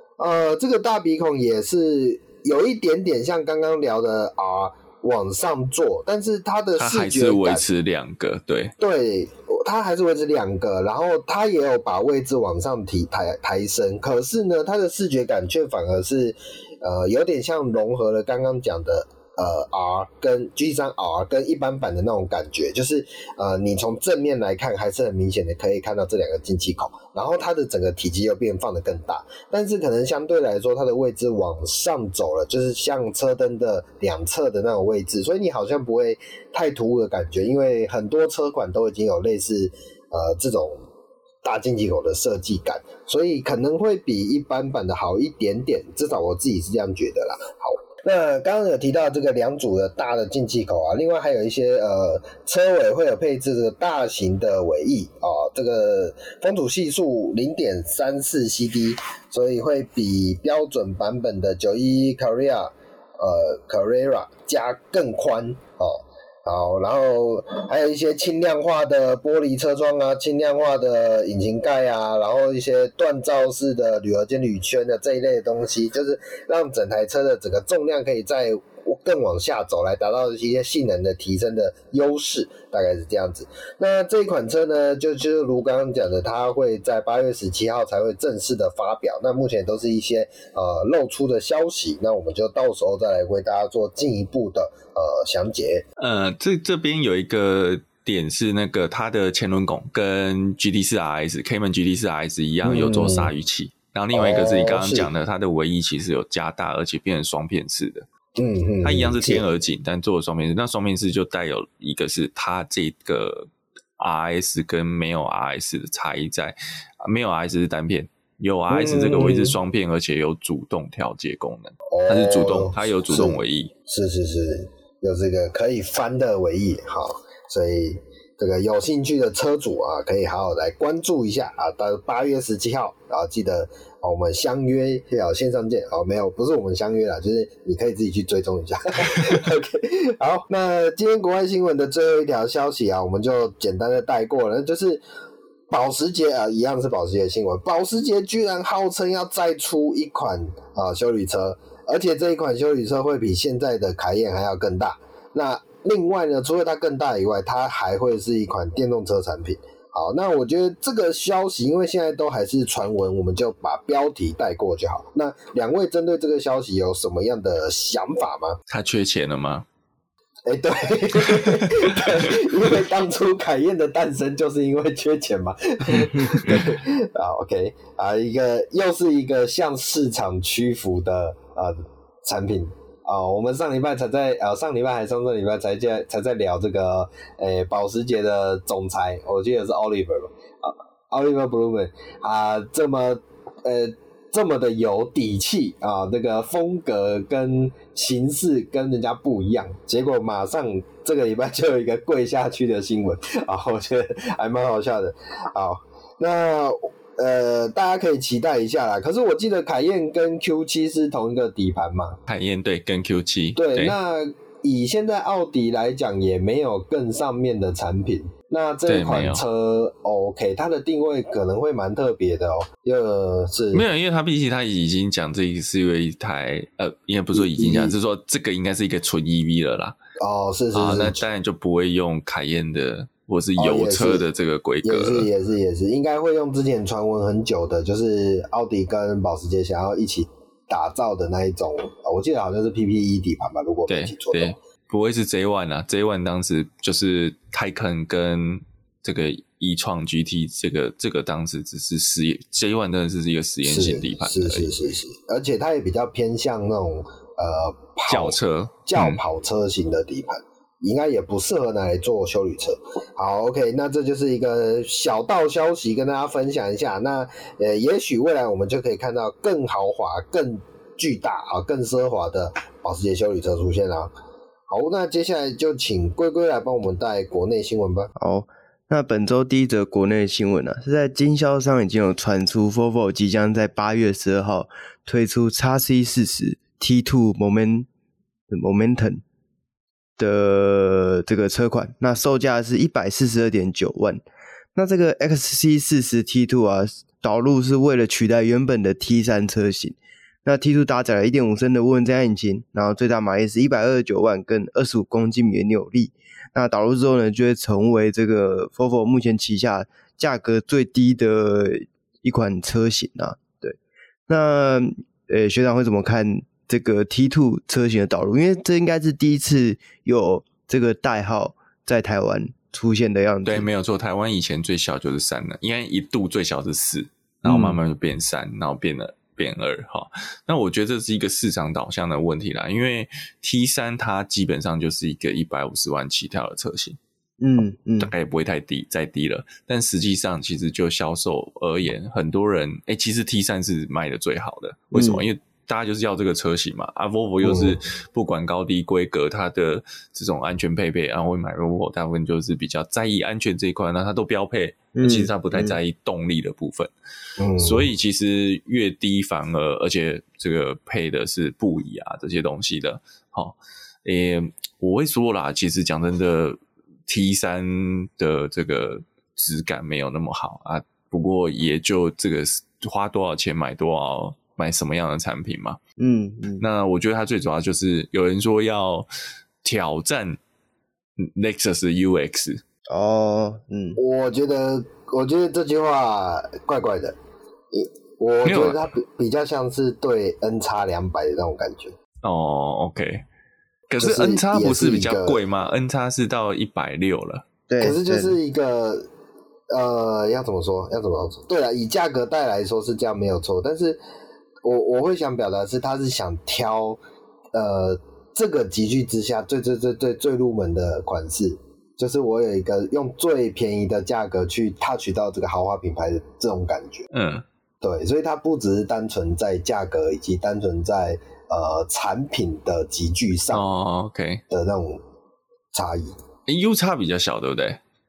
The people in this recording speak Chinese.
呃，这个大鼻孔也是有一点点像刚刚聊的啊，往上做，但是它的视觉感维持两个，对对，它还是维持两个，然后它也有把位置往上提抬抬升，可是呢，它的视觉感却反而是呃，有点像融合了刚刚讲的。呃，R 跟 GT3R 跟一般版的那种感觉，就是呃，你从正面来看还是很明显的可以看到这两个进气口，然后它的整个体积又变放得更大，但是可能相对来说它的位置往上走了，就是像车灯的两侧的那种位置，所以你好像不会太突兀的感觉，因为很多车款都已经有类似呃这种大进气口的设计感，所以可能会比一般版的好一点点，至少我自己是这样觉得啦。好。那刚刚有提到这个两组的大的进气口啊，另外还有一些呃车尾会有配置这个大型的尾翼啊，这个风阻系数零点三四 CD，所以会比标准版本的九一 Carrera 呃 Carrera 加更宽哦。好，然后还有一些轻量化的玻璃车窗啊，轻量化的引擎盖啊，然后一些锻造式的铝合金铝圈的这一类的东西，就是让整台车的整个重量可以在。更往下走，来达到一些性能的提升的优势，大概是这样子。那这一款车呢，就就如刚刚讲的，它会在八月十七号才会正式的发表。那目前都是一些呃露出的消息，那我们就到时候再来为大家做进一步的呃详解。呃，这这边有一个点是那个它的前轮拱跟 GT 四 RS、Cayman GT 四 RS 一样有做鲨鱼鳍，嗯、然后另外一个是你刚刚讲的，哦、它的尾翼其实有加大，而且变成双片式的。嗯，它一样是天鹅颈，但做了双面式。那双面式就带有一个是它这个 RS 跟没有 RS 的差异在，没有 RS 是单片，有 RS 这个位置双片，而且有主动调节功能。它是主动，它有主动尾翼，是是是，有这个可以翻的尾翼。好，所以这个有兴趣的车主啊，可以好好来关注一下啊。到八月十七号，然后记得。我们相约要线上见，哦，没有，不是我们相约啦，就是你可以自己去追踪一下。OK，好，那今天国外新闻的最后一条消息啊，我们就简单的带过了，就是保时捷啊，一样是保时捷新闻，保时捷居然号称要再出一款啊修理车，而且这一款修理车会比现在的凯宴还要更大。那另外呢，除了它更大以外，它还会是一款电动车产品。好，那我觉得这个消息，因为现在都还是传闻，我们就把标题带过就好。那两位针对这个消息有什么样的想法吗？他缺钱了吗？哎、欸，对，对，因为当初凯宴的诞生就是因为缺钱嘛。啊，OK，啊，一个又是一个向市场屈服的啊产品。啊、哦，我们上礼拜才在呃、上礼拜还上上礼拜才在才在聊这个，诶、保时捷的总裁，我记得是 Oliver 吧，啊，Oliver Blume 啊，这么呃这么的有底气啊，那个风格跟形式跟人家不一样，结果马上这个礼拜就有一个跪下去的新闻，啊，我觉得还蛮好笑的，好，那。呃，大家可以期待一下啦。可是我记得凯宴跟 Q 七是同一个底盘嘛？凯宴对，跟 Q 七对。对，那以现在奥迪来讲，也没有更上面的产品。那这款车 OK，它的定位可能会蛮特别的哦。又是没有，因为它毕竟它已经讲这个是一台呃，应该不是说已经讲，是说这个应该是一个纯 EV 了啦。哦，是是是，啊，那当然就不会用凯宴的。或是油车的这个规格，也是也是也是，应该会用之前传闻很久的，就是奥迪跟保时捷想要一起打造的那一种，我记得好像是 PPE 底盘吧，如果没记错的话。对，不会是 J One 啊，J One 当时就是 Taycan 跟这个 e-tron GT 这个这个当时只是实验，J One 真的是一个实验性底盘，是是是是，而且它也比较偏向那种呃轿车、轿跑车型的底盘。嗯应该也不适合拿来做修旅车。好，OK，那这就是一个小道消息，跟大家分享一下。那呃，也许未来我们就可以看到更豪华、更巨大啊、更奢华的保时捷修旅车出现了。好，那接下来就请龟龟来帮我们带国内新闻吧。好，那本周第一则国内新闻呢、啊，是在经销商已经有传出，Volvo 即将在八月十二号推出 XC40 T2 Moment Momentum。的这个车款，那售价是一百四十二点九万。那这个 XC 四十 T Two 啊，导入是为了取代原本的 T 三车型。那 T Two 搭载了一点五升的涡轮增压引擎，然后最大马力是一百二十九万跟二十五公斤米的扭力。那导入之后呢，就会成为这个 Folvo 目前旗下价格最低的一款车型啊。对，那呃学长会怎么看这个 T Two 车型的导入？因为这应该是第一次有这个代号在台湾出现的样子。对，没有错，台湾以前最小就是三了，因为一度最小是四，然后慢慢就变三，然后变了。变二哈，那我觉得这是一个市场导向的问题啦，因为 T 三它基本上就是一个一百五十万起跳的车型，嗯嗯，大概也不会太低，再低了。但实际上，其实就销售而言，很多人哎、欸、其实 T 三是卖的最好的，为什么？嗯、因为大家就是要这个车型嘛，啊，Volvo 又是不管高低规格，它的这种安全配备，然后会买 Volvo，大部分就是比较在意安全这一块，那它都标配，嗯、其实它不太在意动力的部分，嗯，所以其实越低反而，而且这个配的是布椅啊这些东西的，好，诶，我会说啦，其实讲真的，T 三的这个质感没有那么好啊，不过也就这个花多少钱买多少。买什么样的产品嘛？嗯嗯，那我觉得它最主要就是有人说要挑战 Nexus UX 哦，嗯，我觉得我觉得这句话怪怪的，我觉得它比比较像是对 N 叉两百的那种感觉。哦，OK，可是 N 叉不是比较贵吗？N 叉是到一百六了，对，可是就是一个呃，要怎么说？要怎么说？对了，以价格带来说是这样没有错，但是。我我会想表达是，他是想挑，呃，这个集聚之下最最最最最入门的款式，就是我有一个用最便宜的价格去 touch 到这个豪华品牌的这种感觉。嗯，对，所以它不只是单纯在价格，以及单纯在呃产品的集聚上哦，OK 的那种差异。诶，UX 比较小，对不对